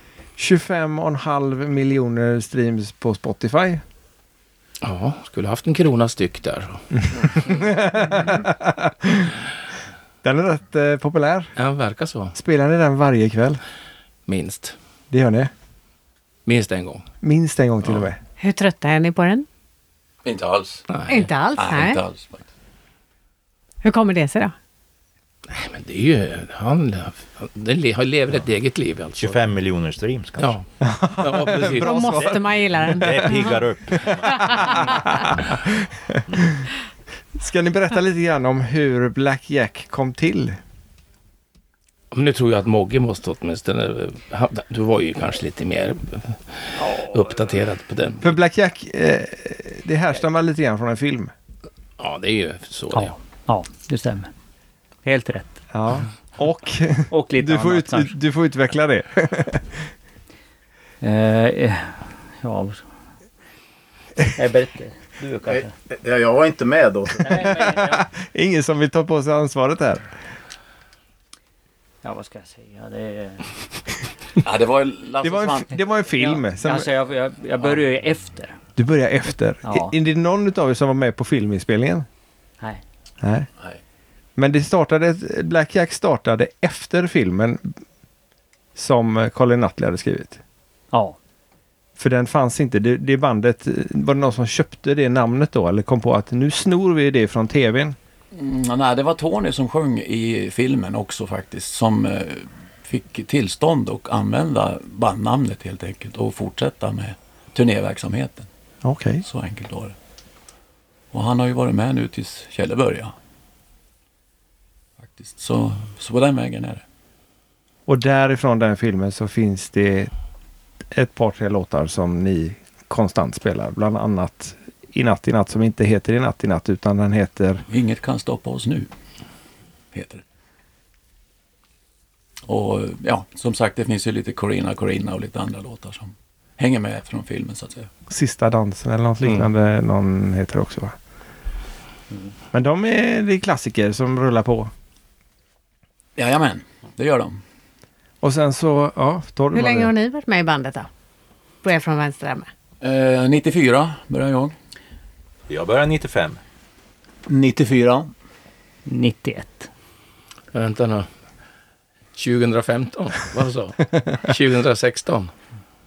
25,5 miljoner streams på Spotify. Ja, skulle haft en krona styck där. Den är rätt eh, populär. Ja, verkar så. Spelar ni den varje kväll? Minst. Det gör ni? Minst en gång. Minst en gång till och med. Hur trötta är ni på den? Inte alls. Inte alls? Nej, nej. inte alls. faktiskt. Hur kommer det sig då? Nej, men det är ju... Han, han den le- han lever ett eget liv alltså. 25 miljoner streams kanske. Ja. ja, precis. Då måste man gilla den. Det piggar upp. Ska ni berätta lite grann om hur Black Jack kom till? Men Nu tror jag att Mogge måste åtminstone... han- Du var ju kanske lite mer uppdaterad på den. För Black Jack, eh, det härstammar lite grann från en film. Ja, det är ju så det är. Ja, ja det stämmer. Helt rätt. Ja. Och Och lite du får, annat ut, kanske. du får utveckla det. Eh, eh, ja. Nej, berätta. Du Eh. kanske. Ja, jag var inte med då. Ingen som vill ta på sig ansvaret Alltså, här. Ja, vad ska jag säga? Det är... Ja, det var Lasse Det var en, Svante. det var en film. Ja, Sen, alltså, jag, jag, jag börjar ju efter. du börjar efter. Ja. Är, är det någon av er som var med på filminspelningen? Nej. Nej. Nej. Men det startade, Black Jack startade efter filmen som eh, Colin Nutley hade skrivit. Ja. För den fanns inte. Det, det bandet, eh, var det någon som köpte det namnet då eller kom på att nu snor vi det från tvn? Mm, nej, det var Tony som sjöng i filmen också faktiskt. Som eh, fick tillstånd att använda bandnamnet helt enkelt och fortsätta med turnéverksamheten. Okej. Så enkelt var det. Och han har ju varit med nu tills Kjelle började. Faktiskt. Så, så på den vägen är det. Och därifrån den filmen så finns det ett par tre låtar som ni konstant spelar. Bland annat I natt i natt som inte heter I natt i natt utan den heter Inget kan stoppa oss nu, heter det. Och ja, som sagt, det finns ju lite Corina Corina och lite andra låtar som hänger med från filmen så att säga. Sista dansen eller något liknande. Någon heter också va? Men de är, det är klassiker som rullar på. Jajamän, det gör de. Och sen så, ja, tar du Hur bara länge det. har ni varit med i bandet då? Börja från vänster där med. Eh, 94 började jag. Jag börjar 95. 94. 91. Vänta nu. 2015, vad så? 2016.